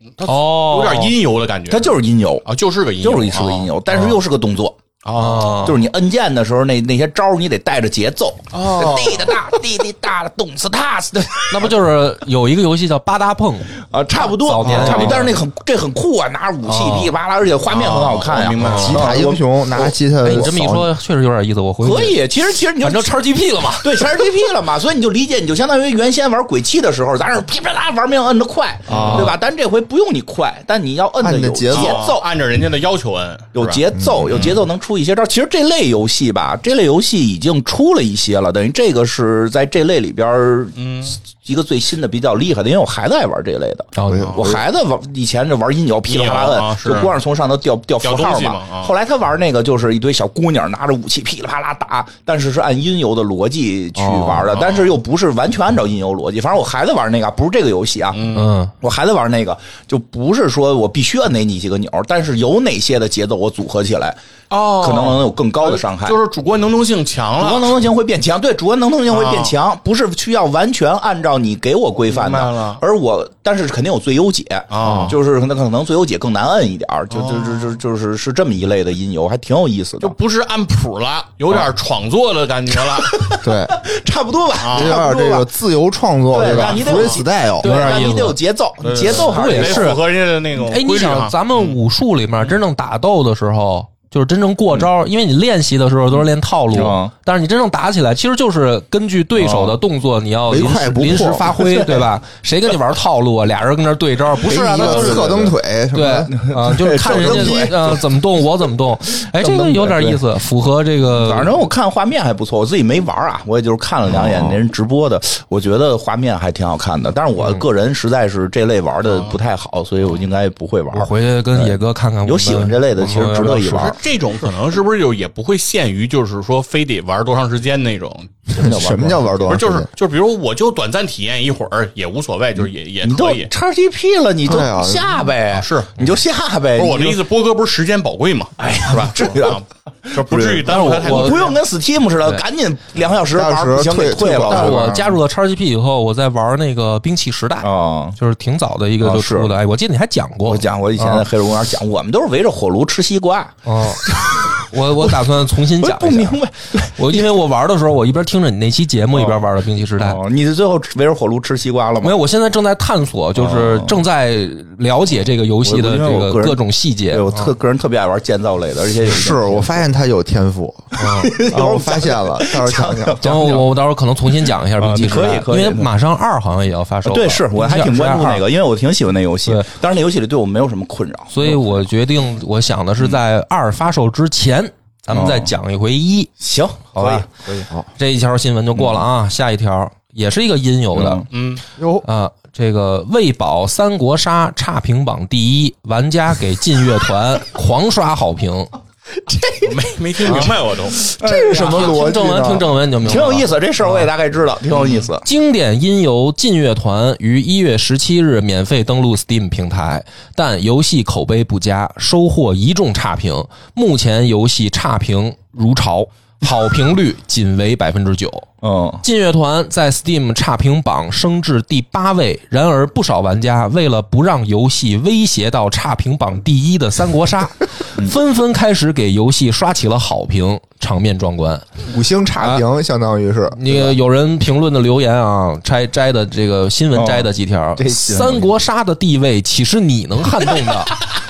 哦有点阴游的感觉。它就是音游，啊，就是个阴游，就是一是个音哦游，但是又是个动作。啊，就是你摁键的时候，那那些招儿你得带着节奏， 哦滴的大，滴滴大，咚次踏次的那不就是有一个游戏叫八达碰啊，差不多早年，差那不多个。但是那很这很酷啊，拿着武器哦噼里啪啦，而且画面很好看呀。哦明白了吉他英雄拿吉他扫，哎，你这么一说，确实有点意思。我回去可，以，其实其实你就反正叉 GP 了嘛。对，全是 GP 了嘛，所以你就理解，你就相当于原先玩鬼泣的时候，咱是噼啪啦玩命摁着快，哦对吧？但这回不用你快，但你要摁的按着有节奏节啊哦奏，按照人家的要求摁，有是吧节嗯奏，有节奏能出一些招。其实这类游戏吧，这类游戏已经出了一些了，等于这个是在这类里边儿嗯一个最新的比较厉害的，因为我孩子爱玩这类的。嗯然后就我孩子玩以前就玩音摇，噼里啪啦音摇啊摁，是就光是从上头掉掉符掉号东西嘛啊嘛。后来他玩那个就是一堆小姑娘拿着武器噼里啪啦打，但是是按音游的逻辑去哦玩的，但是又不是完全按照音游逻辑。反正我孩子玩那个不是这个游戏啊，嗯，我孩子玩那个就不是说我必须按哪几个钮，但是有哪些的节奏我组合起来，哦可能能有更高的伤害。就是主观能动性强主观了。能动性会变强，对，主观能动性会变强，不是需要完全按照你给我规范明白的了，而我但是肯定有最优解哦就是可能可能最优解更难摁一点儿，就就就就就是是这么一类的音游，还挺有意思就的，不是按谱了，有啊点闯作的感觉 了。对，差不多 吧，这有点差不多这个吧，自由创作对吧那你得有？freestyle，对，有点那意你思得有节奏，节奏还是对得得是符合人家的那种哎，规你律啊想，咱们武术里面真正打斗的时候，就是真正过嗯招，因为你练习的时候都是练套路嗯，但是你真正打起来，其实就是根据对手哦的动作，你要唯临快时不破临时发 挥，对吧？谁跟你玩套路啊？俩人跟那儿对招，不是啊？那就是侧蹬腿什对么的， 啊，就是看人手家呃怎么动，我怎么动。哎，这个有点意思，符合这个。反正我看画面还不错，我自己没玩啊，我也就是看了两眼那人直播的，我觉得画面还挺好看的。但是我个人实在是这类玩的不太好，所以我应该不会玩我。回去跟野哥看看我们，有喜欢这类的，其实值得一不是玩。这种可能是不是就也不会限于，就是说非得玩多长时间那种，什么叫玩多不长时是就间？是就是，比如我就短暂体验一会儿也无所谓，就是也也你都可以。叉 GP 了，你就对啊下呗，是你就下呗。不是我的意思，思，波哥不是时间宝贵嘛，哎呀是吧？这个啊就不至于耽误他太我多。不用跟 Steam 似的，赶紧两个小时玩半不小时行给退退退但了是吧我加入了 XGP 以后，我在玩那个《兵器时代》啊！就是挺早的一个就出的，哎，我记得你还讲过，我讲，我以前在黑水公园讲，我们都是围着火炉吃西瓜，哦， 我我打算重新我也讲不一明下。白我因为我玩的时候，我一边听着你那期节目，一边玩的《兵器时代》。哦，你是最后围着火炉吃西瓜了哎没吗？有，我现在正在探索，就是正在了解这个游戏的哦我因为这我个个人各种细节对，。我特个人特别爱玩建造类的，而且是我发现他有天赋， 啊我发现了，到时候想 想。然后我我到时候可能重新讲一下《兵器时代可以》，啊可以啊因为马上二好像也要发售了。对，是我还挺关注那个。个，因为我挺喜欢那游戏对，但是那游戏里对我没有什么困扰，所以我决定，我想的是在二发售之前，咱哦们再讲一回一。行，好可以吧，可以，好，这一条新闻就过了啊，下一条也是一个音游的，嗯，哟，啊，这个为保《三国杀》差评榜第一，玩家给劲乐团 狂刷好评。没没听明白我 都。这是什么逻听辑正文，听呢？正文你就明白哎挺了。有意思，这事儿我也大概知道，挺有意思。经典音游劲乐团于一月十七日免费登陆 Steam 平台，但游戏口碑不佳，收获一众差评。目前游戏差评如潮。好评率仅为百分之九。嗯，劲乐团在 Steam 差评榜升至第八位，然而不少玩家为了不让游戏威胁到差评榜第一的《三国杀》，纷纷开始给游戏刷起了好评，场面壮观。五星差啊评，相当于是那个有人评论的留言啊，摘摘的这个新闻摘的几条，这新闻三国杀的地位岂是你能撼动的？